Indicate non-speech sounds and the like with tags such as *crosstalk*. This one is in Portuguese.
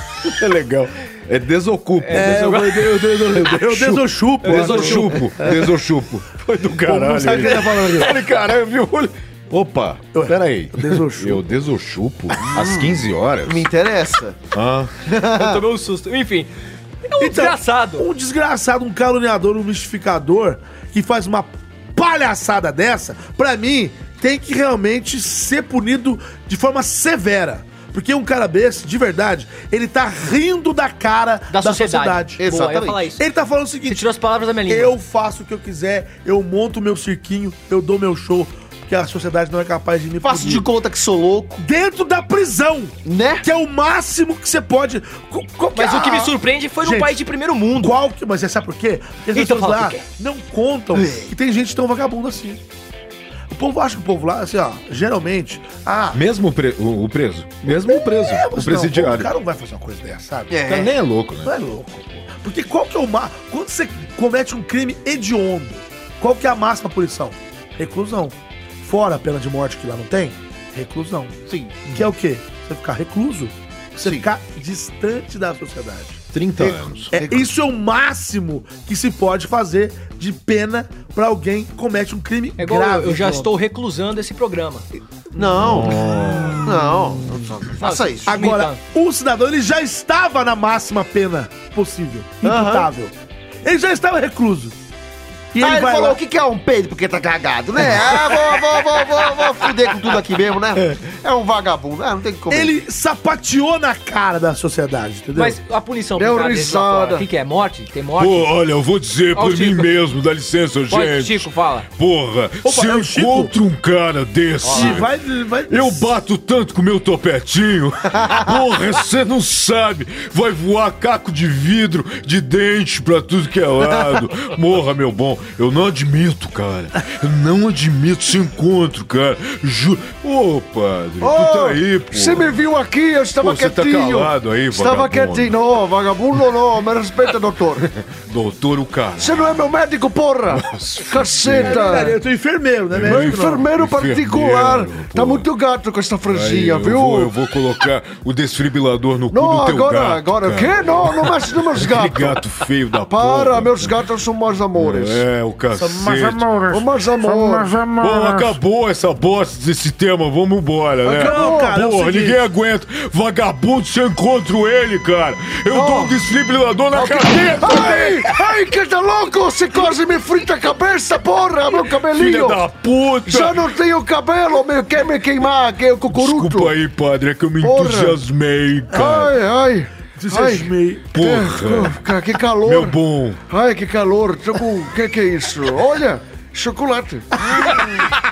É legal. É desocupa. É, eu, eu, eu, eu, eu, eu desochupo. Desochupo. Desochupo. Foi do Não sabe o que ele tá falando aqui. Falei, caralho, viu? Olha- Opa, peraí. desochupo. Eu desochupo às 15 horas? Me interessa. Ah, Eu tomei um susto. Enfim, é um Então, desgraçado. Um desgraçado, um caluniador, um mistificador que faz uma palhaçada dessa, pra mim, tem que realmente ser punido de forma severa. Porque um cara desse, de verdade, ele tá rindo da cara Da, sociedade. sociedade. Boa, eu ia Exatamente. falar isso. Ele tá falando o Você seguinte: tirou as palavras da minha língua. eu faço o que eu quiser, eu monto meu cirquinho, eu dou meu show, porque a sociedade não é capaz de me Faço de punir. conta que sou louco, Dentro da prisão, né? que é o máximo que você pode. Co- co- Mas o que me Ah, surpreende foi num Gente. país de primeiro mundo. Qual que. Mas é, sabe por quê? Porque as Então pessoas fala lá por quê. É. não contam que tem gente tão vagabunda assim. O povo acha que o povo lá, assim, ó, geralmente. Ah, mesmo o, pre- o- o preso. Mesmo o preso. é, o mas Não, o presidiário. cara não vai fazer uma coisa dessa, sabe? O cara nem é louco, né? Não é louco, pô. Porque qual que é o má. Quando você comete um crime hediondo, qual que é a máxima punição? Reclusão. Fora a pena de morte que lá não tem, reclusão. Sim. Que é o quê? Você ficar recluso. Você Sim. ficar distante da sociedade. 30 anos. É, isso é o máximo que se pode fazer de pena pra alguém que comete um crime É igual grave. eu, eu João. já estou reclusando esse programa. Não. Não. não só- Faça isso. Agora, o cidadão ele já estava na máxima pena possível, imputável. Ele já estava recluso. E ah, ele vai falou lá- o que, que é um peido porque tá cagado, É. né? Ah, vou, vou, vou, vou, vou fuder com tudo aqui mesmo, né? É um vagabundo. Ah, não tem como. Ele sapateou na cara da sociedade, entendeu? Mas a punição Deu cara desse lá risada. fora, O que, que é? Morte? Tem morte? Pô, olha, eu vou dizer Ó o por mim Chico. mesmo, dá licença, Pode, gente. Chico, fala. Porra, se é eu o Chico? encontro um cara desse. E vai, vai... Eu bato tanto com meu topetinho. Porra, você não sabe. Vai voar caco de vidro, de dente pra tudo que é lado. Morra, meu bom. Eu não admito, cara. Eu não admito esse encontro, cara. Ju... Ô, padre, tu Ô, tá aí, pô. Você me viu aqui, eu estava Pô, você tá quietinho. calado aí, Estava vagabundo. quietinho. Não, vagabundo não, me respeita, doutor. Doutor, o cara. Você não é meu médico, porra. Cara, Caceta. eu tô enfermeiro, né, Meu médico? não. enfermeiro particular. Enfermeiro, Tá pô. muito gato com essa Aí, franjinha, eu, viu? vou, eu vou colocar o desfibrilador no cu Não, do teu agora, gato. agora. O cara. quê? Não, não mexe nos meus Aquele gatos. gato feio da porra. Para, meus gatos são meus amores. É, o cacete. São meus amores. Bom, acabou essa bosta desse tema, vamos embora, né? Acabou, cara, é o Porra, seguinte. ninguém aguenta. Vagabundo, se eu encontro ele, cara. Eu dou um desfibrilador na cabeça Ai, ai, que tá louco? Você quase me frita a cabeça, porra, meu filha cabelinho. da puta. Já não tenho cabelo, meu, quer me queimar, que é o cocuruto. Desculpa aí, padre, é que eu me Porra. entusiasmei, cara. Ai, ai. Ai, é, Desesmei. Porra, cara, que calor. meu bom. *laughs* Ai, que calor. Tô com... Que que é isso? Olha, chocolate.